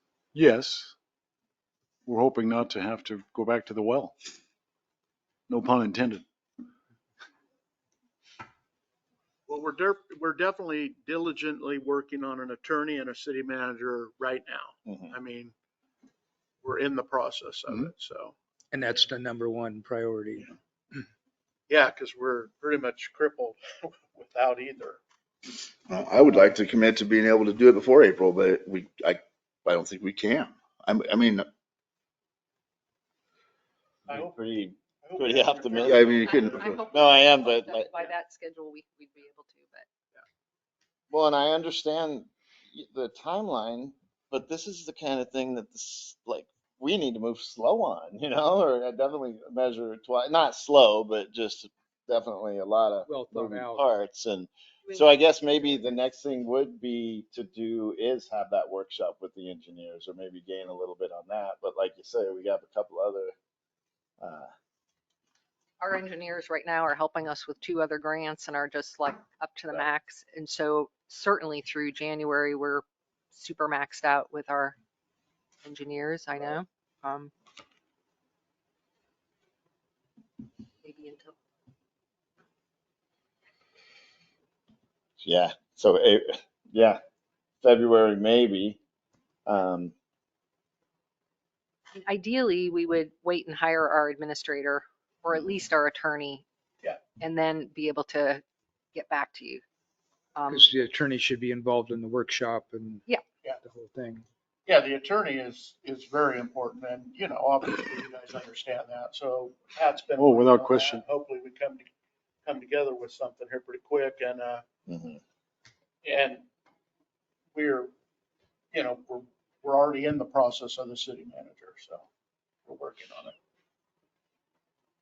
yes, we're hoping not to have to go back to the well. No pun intended. Well, we're, der- we're definitely diligently working on an attorney and a city manager right now. Mm-hmm. I mean, we're in the process of it, so. And that's the number one priority. Yeah, because we're pretty much crippled without either. Uh, I would like to commit to being able to do it before April, but we, I, I don't think we can. I'm, I mean, I hope- Pretty, I hope Pretty we have an optimistic. attorney. I mean, you couldn't. I hope- No, I am, but hope that I- By that schedule, we, we'd be able to, but. well, and I understand y- the timeline, but this is the kind of thing that this, like, we need to move slow on, you know, or I definitely measure twice, not slow, but just definitely a lot of Well thought moving out. parts. And so I guess maybe the next thing would be to do is have that workshop with the engineers or maybe gain a little bit on that. But like you say, we have a couple other, uh, Our engineers right now are helping us with two other grants and are just like up to the Yeah. max. And so certainly through January, we're super maxed out with our engineers, I know. Um, Maybe until Yeah, so it, yeah, February maybe. Um, ideally, we would wait and hire our administrator or at least our attorney. Yeah. And then be able to get back to you. Um, Because the attorney should be involved in the workshop and. Yeah. Yeah. The whole thing. Yeah, the attorney is, is very important and, you know, obviously you guys understand that. So Pat's been. Oh, without working on that. question. Hopefully we come, to- come together with something here pretty quick and, uh, mhm. And we're, you know, we're, we're already in the process of the city manager, so we're working on it.